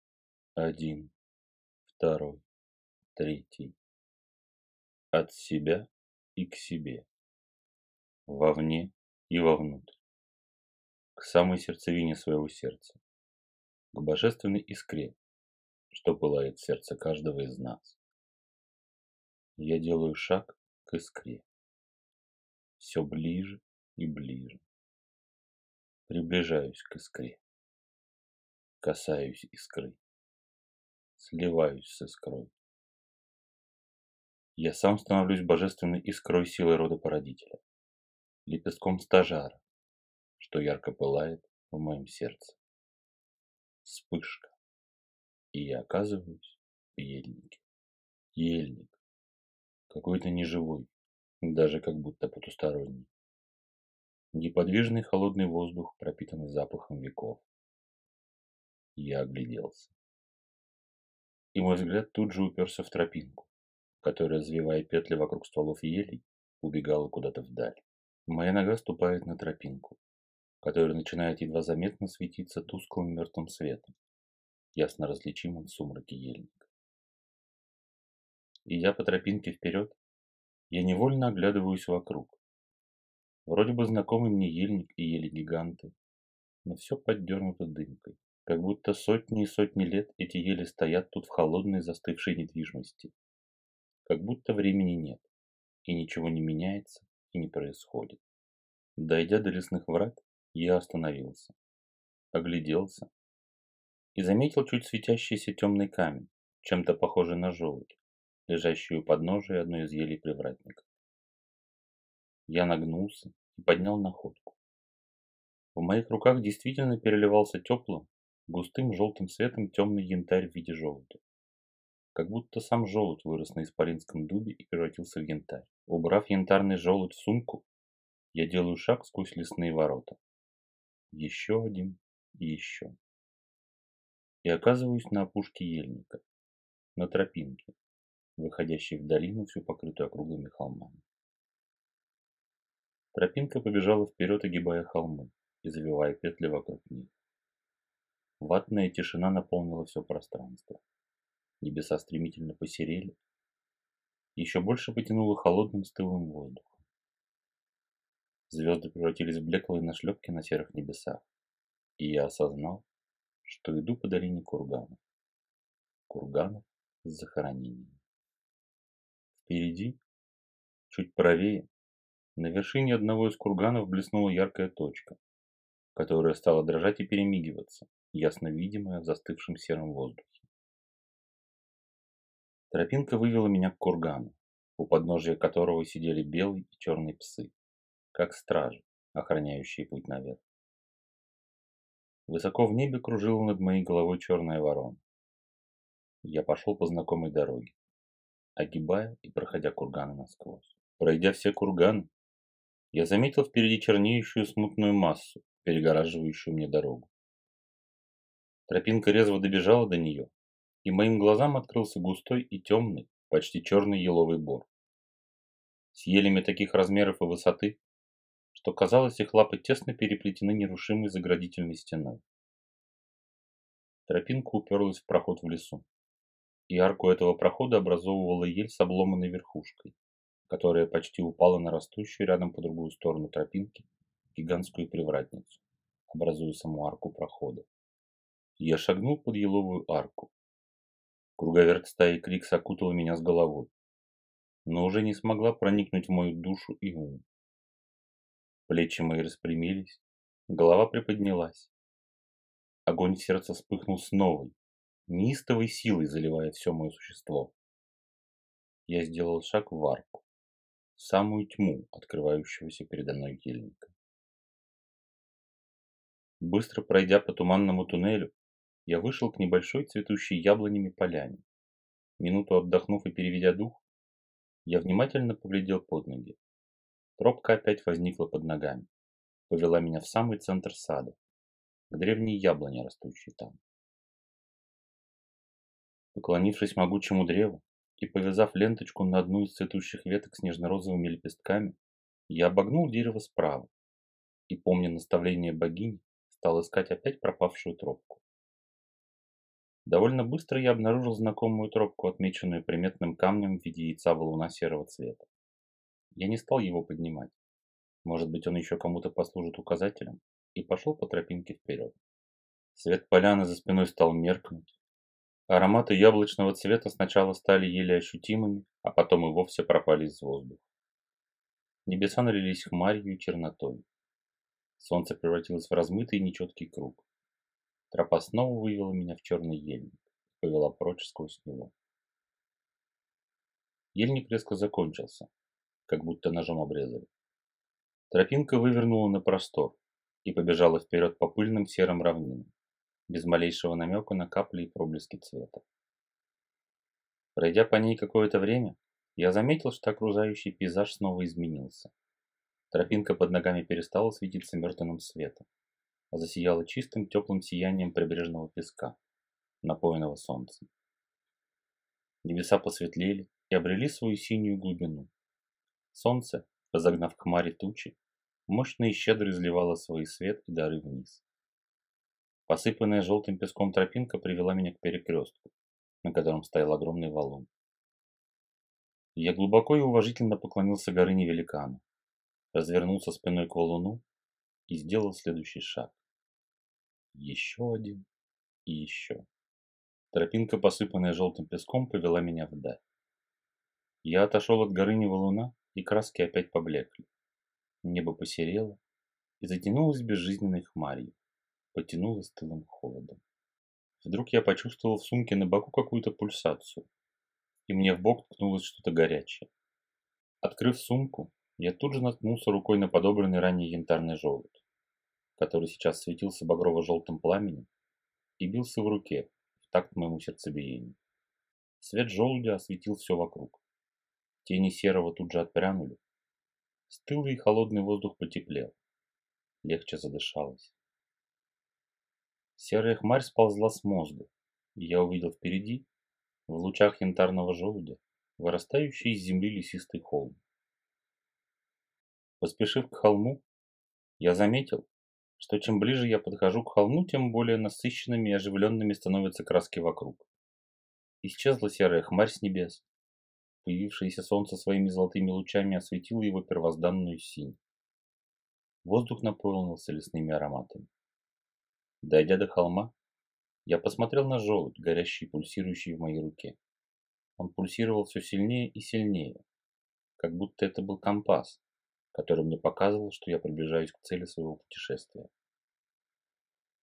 Один, второй, третий. От себя и к себе. Вовне и вовнутрь. К самой сердцевине своего сердца. К божественной искре, что пылает в сердце каждого из нас. Я делаю шаг к искре. Все ближе и ближе. Приближаюсь к искре. Касаюсь искры. Сливаюсь с искрой. Я сам становлюсь божественной искрой силы рода породителя. Лепестком стажара, что ярко пылает в моем сердце. Вспышка. И я оказываюсь в ельнике. Ельник. Какой-то неживой, даже как будто потусторонний. Неподвижный холодный воздух, пропитанный запахом веков. Я огляделся. И мой взгляд тут же уперся в тропинку, которая, завивая петли вокруг стволов елей, убегала куда-то вдаль. Моя нога ступает на тропинку, которая начинает едва заметно светиться тусклым мертвым светом, ясно различимым в сумраке ельника. Идя по тропинке вперед, я невольно оглядываюсь вокруг. Вроде бы знакомый мне ельник и ели-гиганты, но все поддернуто дымкой. Как будто сотни и сотни лет эти ели стоят тут в холодной застывшей недвижимости. Как будто времени нет, и ничего не меняется и не происходит. Дойдя до лесных врат, я остановился, огляделся и заметил чуть светящийся темный камень, чем-то похожий на желудь, лежащий у подножия одной из елей привратника. Я нагнулся и поднял находку. В моих руках действительно переливался теплым, густым желтым светом темный янтарь в виде желуди. Как будто сам желудь вырос на исполинском дубе и превратился в янтарь. Убрав янтарный желудь в сумку, я делаю шаг сквозь лесные ворота. Еще один и еще. И оказываюсь на опушке ельника, на тропинке, выходящей в долину, всю покрытую округлыми холмами. Тропинка побежала вперед, огибая холмы и завивая петли вокруг них. Ватная тишина наполнила все пространство. Небеса стремительно посерели. Еще больше потянуло холодным стылым воздухом. Звезды превратились в блеклые нашлепки на серых небесах. И я осознал, что иду по долине курганов. Курганов с захоронением. Впереди, чуть правее, на вершине одного из курганов блеснула яркая точка, которая стала дрожать и перемигиваться, ясно видимая в застывшем сером воздухе. Тропинка вывела меня к кургану, у подножия которого сидели белые и черные псы, как стражи, охраняющие путь наверх. Высоко в небе кружила над моей головой черная ворона. Я пошел по знакомой дороге, огибая и проходя курганы насквозь. Пройдя все курганы, я заметил впереди чернеющую смутную массу, перегораживающую мне дорогу. Тропинка резво добежала до нее, и моим глазам открылся густой и темный, почти черный еловый бор. С елями таких размеров и высоты, что казалось, их лапы тесно переплетены нерушимой заградительной стеной. Тропинка уперлась в проход в лесу, и арку этого прохода образовывала ель с обломанной верхушкой, которая почти упала на растущую рядом по другую сторону тропинки гигантскую привратницу, образуя саму арку прохода. Я шагнул под еловую арку. Круговерть стаи Крикс окутала меня с головой, но уже не смогла проникнуть в мою душу и ум. Плечи мои распрямились, голова приподнялась. Огонь сердца вспыхнул с новой, неистовой силой, заливая все мое существо. Я сделал шаг в арку, в самую тьму открывающегося передо мной ельника. Быстро пройдя по туманному туннелю, я вышел к небольшой цветущей яблонями поляне. Минуту отдохнув и переведя дух, я внимательно поглядел под ноги. Тропка опять возникла под ногами, повела меня в самый центр сада, к древней яблоне, растущей там. Поклонившись могучему древу и повязав ленточку на одну из цветущих веток с нежно-розовыми лепестками, я обогнул дерево справа и, помня наставление богини, стал искать опять пропавшую тропку. Довольно быстро я обнаружил знакомую тропку, отмеченную приметным камнем в виде яйца валуна серого цвета. Я не стал его поднимать. Может быть, он еще кому-то послужит указателем, и пошел по тропинке вперед. Свет поляны за спиной стал меркнуть. Ароматы яблочного цвета сначала стали еле ощутимыми, а потом и вовсе пропали из воздуха. Небеса налились хмарью и чернотой. Солнце превратилось в размытый нечеткий круг. Тропа снова вывела меня в черный ельник и повела прочь сквозь него. Ельник резко закончился, как будто ножом обрезали. Тропинка вывернула на простор и побежала вперед по пыльным серым равнинам, без малейшего намека на капли и проблески цвета. Пройдя по ней какое-то время, я заметил, что окружающий пейзаж снова изменился. Тропинка под ногами перестала светиться мертвенным светом, засияла чистым теплым сиянием прибрежного песка, напоенного солнцем. Небеса посветлели и обрели свою синюю глубину. Солнце, разогнав хмари тучи, мощно и щедро изливало свой свет и дары вниз. Посыпанная желтым песком тропинка привела меня к перекрестку, на котором стоял огромный валун. Я глубоко и уважительно поклонился горыне великану, развернулся спиной к валуну и сделал следующий шаг. Еще один и еще. Тропинка, посыпанная желтым песком, повела меня вдаль. Я отошел от горыни валуна, и краски опять поблекли. Небо посерело и затянулось безжизненной хмарью, потянуло стылым холодом. Вдруг я почувствовал в сумке на боку какую-то пульсацию, и мне в бок ткнулось что-то горячее. Открыв сумку, я тут же наткнулся рукой на подобранный ранее янтарный желудь, который сейчас светился багрово-желтым пламенем и бился в руке в такт моему сердцебиению. Свет желудя осветил все вокруг. Тени серого тут же отпрянули. Стылый и холодный воздух потеплел. Легче задышалось. Серая хмарь сползла с мозга, и я увидел впереди в лучах янтарного желудя, вырастающий из земли лесистый холм. Поспешив к холму, я заметил, что чем ближе я подхожу к холму, тем более насыщенными и оживленными становятся краски вокруг. Исчезла серая хмарь с небес. Появившееся солнце своими золотыми лучами осветило его первозданную синь. Воздух наполнился лесными ароматами. Дойдя до холма, я посмотрел на желудь, горящий и пульсирующий в моей руке. Он пульсировал все сильнее и сильнее, как будто это был компас, который мне показывал, что я приближаюсь к цели своего путешествия.